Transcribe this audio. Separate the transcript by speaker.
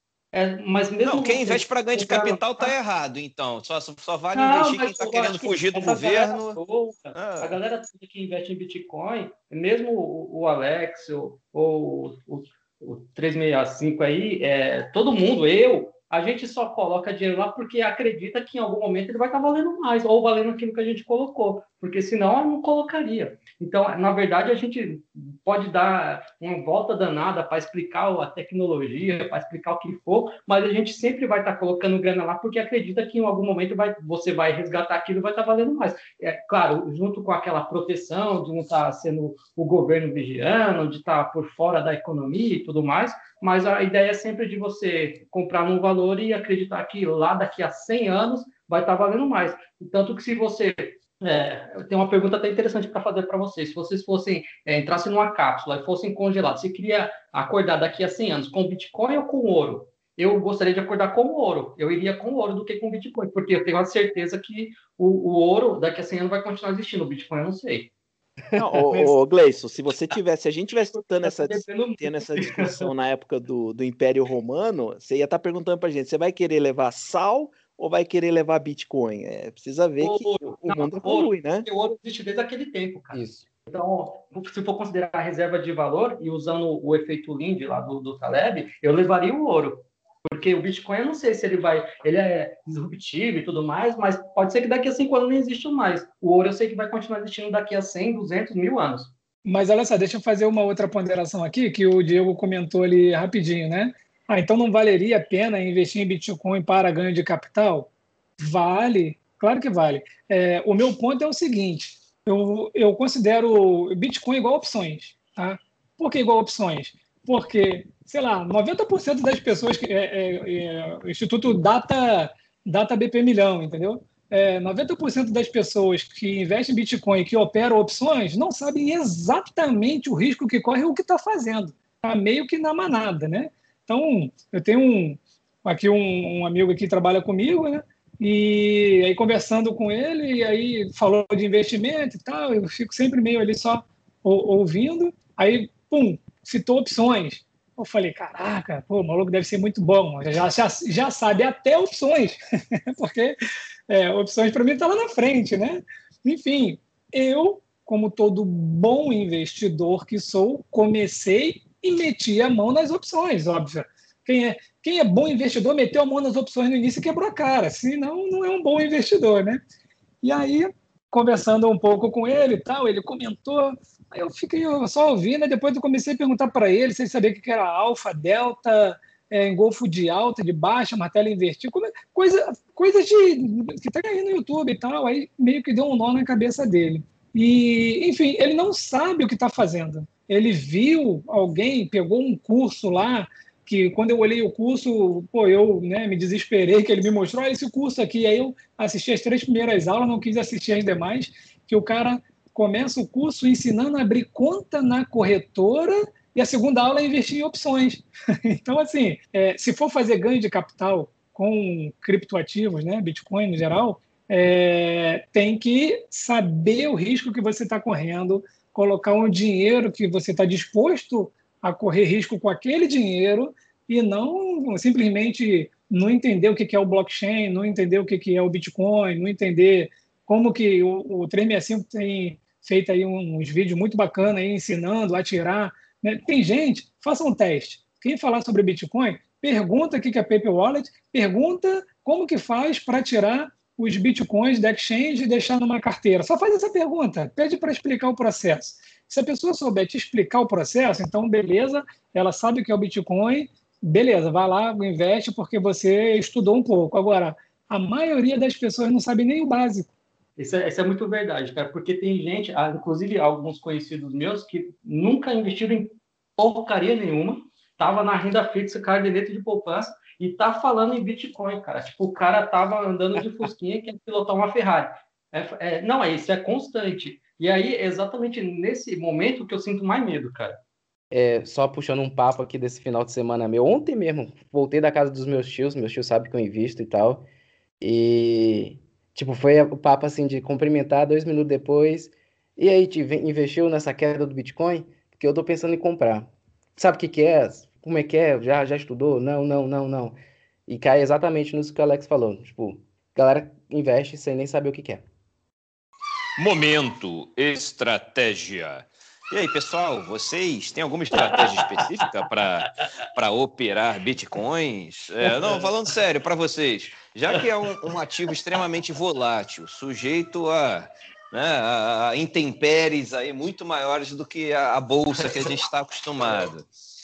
Speaker 1: é, mas mesmo
Speaker 2: não, quem investe para ganho de capital está errado, então. Só, só vale não, investir quem está querendo fugir do governo.
Speaker 1: Toda, ah. A galera que investe em Bitcoin, mesmo o, o Alex ou, ou o, o 365 aí, é, todo mundo, eu, a gente só coloca dinheiro lá porque acredita que em algum momento ele vai estar valendo mais, ou valendo aquilo que a gente colocou, porque senão eu não colocaria. Então, na verdade, a gente pode dar uma volta danada para explicar a tecnologia, para explicar o que for, mas a gente sempre vai estar colocando grana lá porque acredita que em algum momento vai, você vai resgatar aquilo e vai estar valendo mais. É claro, junto com aquela proteção de não estar sendo o governo vigiando, de estar por fora da economia e tudo mais, mas a ideia é sempre de você comprar num valor e acreditar que lá daqui a 100 anos vai estar valendo mais. Tanto que se você é, eu tenho uma pergunta até interessante para fazer para vocês. Se vocês fossem é, entrassem numa cápsula e fossem congelados, você queria acordar daqui a 100 anos com Bitcoin ou com ouro? Eu gostaria de acordar com ouro. Eu iria com ouro do que com Bitcoin, porque eu tenho a certeza que o, o ouro daqui a 100 anos vai continuar existindo. O Bitcoin eu não sei.
Speaker 3: Não, ô, ô Gleison, se você tivesse, se a gente tivesse tendo essa, tendo essa discussão na época do, do Império Romano, você ia estar tá perguntando para gente, você vai querer levar sal ou vai querer levar Bitcoin? É, precisa ver que o não, mundo evolui, né?
Speaker 1: O ouro existe desde aquele tempo, cara. Isso. Então, se for considerar a reserva de valor e usando o efeito Lind lá do, do Taleb, eu levaria o ouro. Porque o Bitcoin, eu não sei se ele vai. Ele é disruptivo e tudo mais, mas pode ser que daqui a cinco anos não exista mais. O ouro eu sei que vai continuar existindo daqui a 100, 200 mil anos.
Speaker 4: Mas olha só, deixa eu fazer uma outra ponderação aqui, que o Diego comentou ali rapidinho, né? Ah, então não valeria a pena investir em Bitcoin para ganho de capital? Vale, claro que vale. É, o meu ponto é o seguinte: eu, eu considero Bitcoin igual opções. Tá? Por que igual opções? Porque, sei lá, 90% das pessoas que. É, é, é, o Instituto Data, Data BP Milhão, entendeu? É, 90% das pessoas que investem em Bitcoin e que operam opções não sabem exatamente o risco que corre ou o que está fazendo. Está meio que na manada, né? Então, eu tenho um, aqui um, um, amigo que trabalha comigo, né? E aí conversando com ele, e aí falou de investimento e tal, eu fico sempre meio ali só ouvindo. Aí, pum, citou opções. Eu falei, caraca, pô, o maluco deve ser muito bom. Já, já, já sabe até opções, porque é, opções para mim está lá na frente, né? Enfim, eu, como todo bom investidor que sou, comecei e meti a mão nas opções, óbvio. Quem é, quem é bom investidor meteu a mão nas opções no início e quebrou a cara, senão não é um bom investidor, né? E aí, conversando um pouco com ele e tal, ele comentou, aí eu fiquei só ouvindo, e depois eu comecei a perguntar para ele se ele sabia o que era alfa, delta, é, engolfo de alta, de baixa, martelo invertido, coisa, coisa de, que tá aí no YouTube e tal, aí meio que deu um nó na cabeça dele. E, enfim, ele não sabe o que está fazendo ele viu alguém, pegou um curso lá, que quando eu olhei o curso, pô, eu né, me desesperei, que ele me mostrou ah, esse curso aqui. Aí eu assisti as três primeiras aulas, não quis assistir as demais, que o cara começa o curso ensinando a abrir conta na corretora e a segunda aula é investir em opções. então, assim, é, se for fazer ganho de capital com criptoativos, né, Bitcoin no geral, é, tem que saber o risco que você está correndo, colocar um dinheiro que você está disposto a correr risco com aquele dinheiro e não simplesmente não entender o que é o blockchain, não entender o que é o Bitcoin, não entender como que o, o 365 tem feito aí uns vídeos muito bacanas ensinando a tirar. Né? Tem gente, faça um teste. Quem falar sobre Bitcoin, pergunta o que é Paper Wallet, pergunta como que faz para tirar os bitcoins da exchange e deixar numa carteira? Só faz essa pergunta, pede para explicar o processo. Se a pessoa souber te explicar o processo, então beleza, ela sabe o que é o Bitcoin, beleza, vai lá, investe porque você estudou um pouco. Agora, a maioria das pessoas não sabe nem o básico.
Speaker 1: Isso é, isso é muito verdade, cara, porque tem gente, ah, inclusive alguns conhecidos meus, que nunca investiram em porcaria nenhuma, estava na renda fixa, caderneta de poupança, e tá falando em Bitcoin, cara. Tipo, o cara tava andando de Fusquinha e quer pilotar uma Ferrari. É, é, não, é isso, é constante. E aí, exatamente nesse momento que eu sinto mais medo, cara.
Speaker 5: É, só puxando um papo aqui desse final de semana meu. Ontem mesmo, voltei da casa dos meus tios, meus tios sabem que eu invisto e tal. E Tipo, foi o papo assim de cumprimentar dois minutos depois. E aí, investiu nessa queda do Bitcoin? Que eu tô pensando em comprar. Sabe o que, que é? Como é que é? Já, já estudou? Não, não, não, não. E cai exatamente nisso que o Alex falou. Tipo, galera investe sem nem saber o que, que é.
Speaker 2: Momento estratégia. E aí, pessoal, vocês têm alguma estratégia específica para operar bitcoins? É, não, falando sério, para vocês, já que é um, um, ativo extremamente volátil, sujeito a, né, a intempéries aí muito maiores do que a, a bolsa que a gente está acostumado.